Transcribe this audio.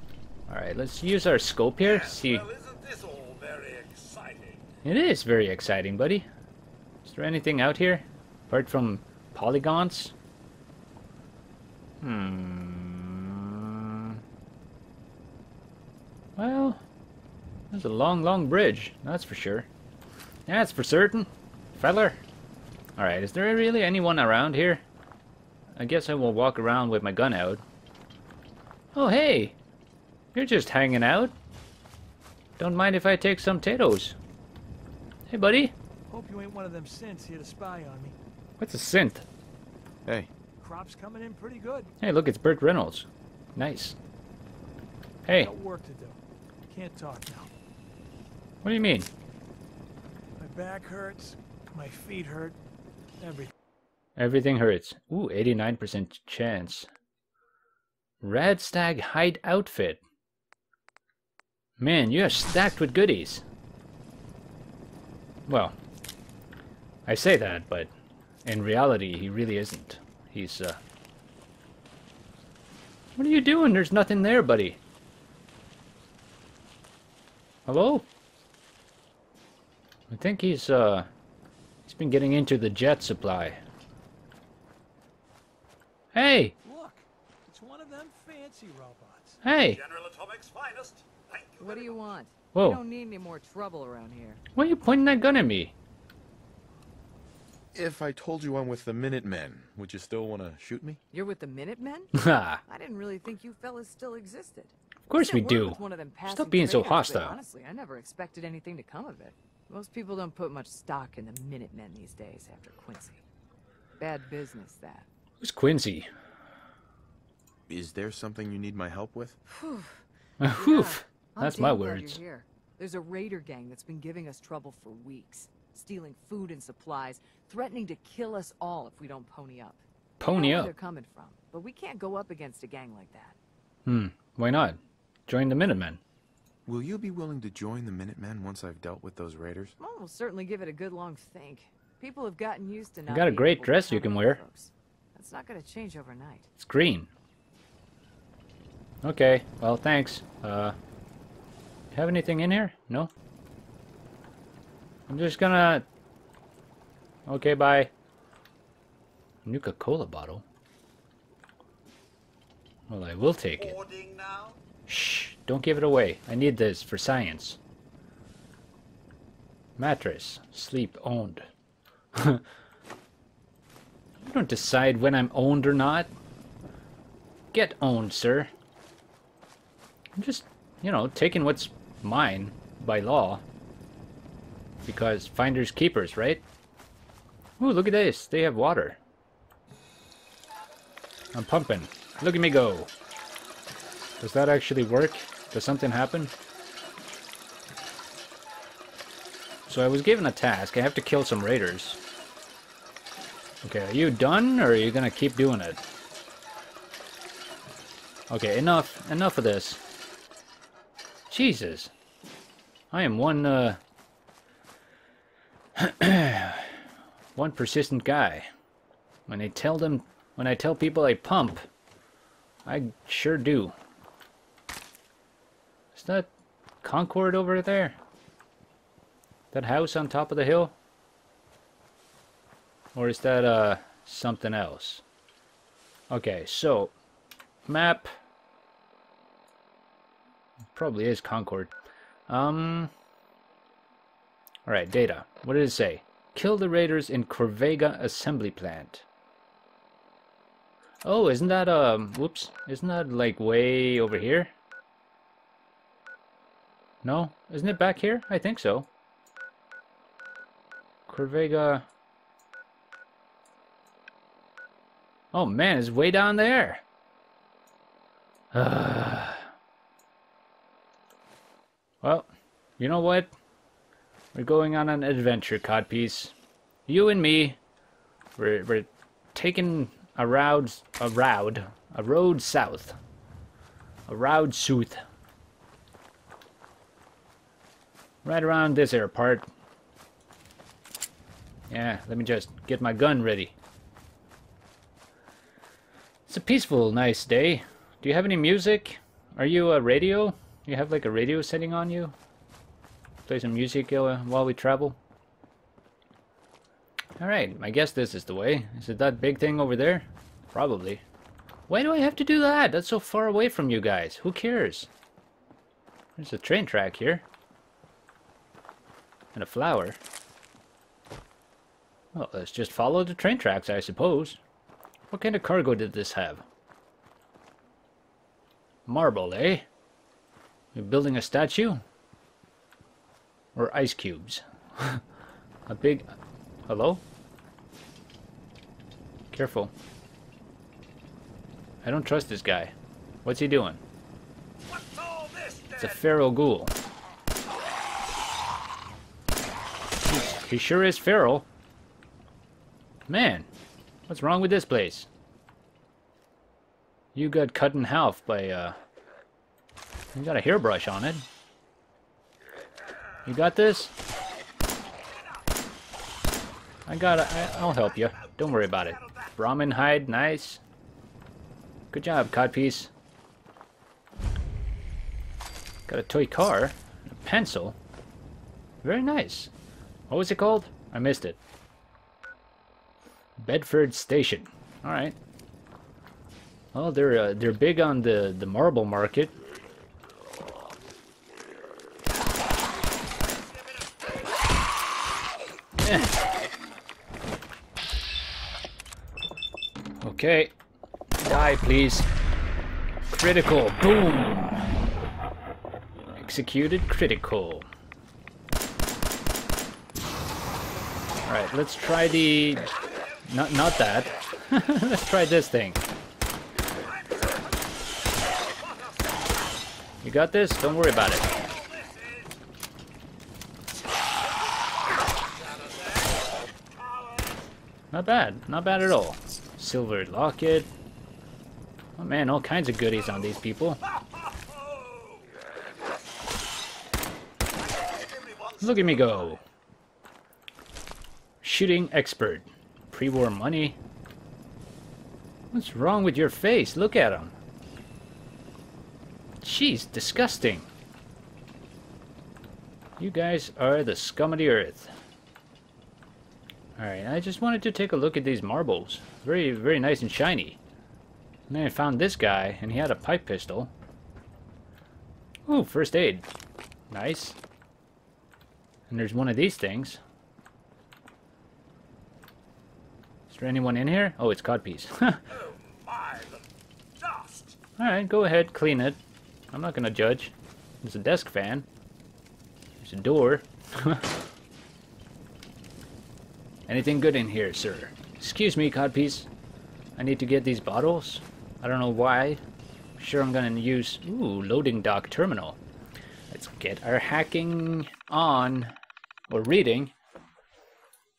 Alright, let's use our scope here. Yes, See Well, isn't this all very exciting? It is very exciting, buddy. Is there anything out here? Apart from polygons? Hmm. Well, there's a long, long bridge. That's for sure. That's for certain. Feller. Alright, is there really anyone around here? I guess I will walk around with my gun out. Oh, hey! You're just hanging out. Don't mind if I take some potatoes. Hey, buddy. Hope you ain't one of them synths here to spy on me. What's a synth? Hey. Crop's coming in pretty good. Hey, look, it's Burt Reynolds. Nice. Hey, Got work to do. Can't talk now. what do you mean? My back hurts. My feet hurt. Everything. Everything hurts. Ooh, 89% chance. Red Stag Hide Outfit. Man, you are stacked with goodies. Well, I say that, but in reality, he really isn't. He's, uh... What are you doing? There's nothing there, buddy. Hello? I think he's, uh... He's been getting into the jet supply. Hey! Look, it's one of them fancy robots. Hey! General Atomic's finest. Thank you. What do you want? Whoa. We don't need any more trouble around here. Why are you pointing that gun at me? If I told you I'm with the Minutemen, would you still want to shoot me? You're with the Minutemen? Ha! I didn't really think you fellas still existed. Of course we do. with One of them Stop being so hostile. Honestly, I never expected anything to come of it. Most people don't put much stock in the Minutemen these days after Quincy. Bad business, that. Who's Quincy? Is there something you need my help with? Whew. I'm That's my damn glad words. You're here. There's a raider gang that's been giving us trouble for weeks, stealing food and supplies, threatening to kill us all if we don't pony up. We Pony know where up. They're coming from, but we can't go up against a gang like that. Hmm. Why not? Join the Minutemen. Will you be willing to join the Minutemen once I've dealt with those raiders? Well, we'll certainly give it a good long think. People have gotten used to not got a great dress you can wear. folks. That's not going to change overnight. It's green. Okay, well, thanks. Uh, have anything in here? No? I'm just gonna... Okay, bye. Nuka-Cola bottle? Well, I will take it. Shh, don't give it away. I need this for science. Mattress. Sleep owned. you don't decide when I'm owned or not. Get owned, sir. I'm just, you know, taking what's mine by law. Because finders keepers, right? Ooh, look at this. They have water. I'm pumping. Look at me go. Does that actually work? Does something happen? So I was given a task. I have to kill some raiders. Okay, are you done, or are you gonna keep doing it? Okay, enough. Enough of this. Jesus. I am one, uh... one persistent guy. When I tell them... When I tell people I pump, I sure do. That Concord over there? That house on top of the hill? Or is that uh something else? Okay, so map probably is Concord. Um Alright, data. What did it say? Kill the raiders in Corvega assembly plant. Oh, isn't that um whoops, isn't that like way over here? No? Isn't it back here? I think so. Corvega. Oh man, it's way down there. well, you know what? We're going on an adventure, Codpiece. You and me, we're, we're taking a road, a road, a road south. A road south. Right around this air part. Yeah, let me just get my gun ready. It's a peaceful, nice day. Do you have any music? Are you a radio? You have like a radio setting on you? Play some music uh, while we travel? Alright, I guess this is the way. Is it that big thing over there? Probably. Why do I have to do that? That's so far away from you guys. Who cares? There's a train track here. And a flower. Well, let's just follow the train tracks, I suppose. What kind of cargo did this have? Marble, eh? You're building a statue? Or ice cubes? a big... Hello? Careful. I don't trust this guy. What's he doing? What's all this It's a feral ghoul. He sure is feral. Man, what's wrong with this place? You got cut in half by, uh... You got a hairbrush on it. You got this? I got it. I'll help you. Don't worry about it. Brahmin hide, nice. Good job, codpiece. Got a toy car, a pencil. Very nice. What was it called? I missed it. Bedford Station. All right. Well, they're uh, they're big on the the marble market. Okay. Die, please. Critical. Boom. Executed critical. Alright, let's try the... Not, not that. let's try this thing. You got this? Don't worry about it. Not bad. Not bad at all. Silver locket. Oh man, all kinds of goodies on these people. Look at me go. Shooting expert. Pre-war money. What's wrong with your face? Look at him. Jeez, disgusting. You guys are the scum of the earth. Alright, I just wanted to take a look at these marbles. Very, very nice and shiny. And then I found this guy, and he had a pipe pistol. Ooh, first aid. Nice. And there's one of these things. Is there anyone in here? Oh, it's codpiece. Alright, go ahead, clean it. I'm not gonna judge. There's a desk fan. There's a door. Anything good in here, sir? Excuse me, codpiece. I need to get these bottles. I don't know why. Sure, I'm gonna use... Ooh, loading dock terminal. Let's get our hacking on. Or reading.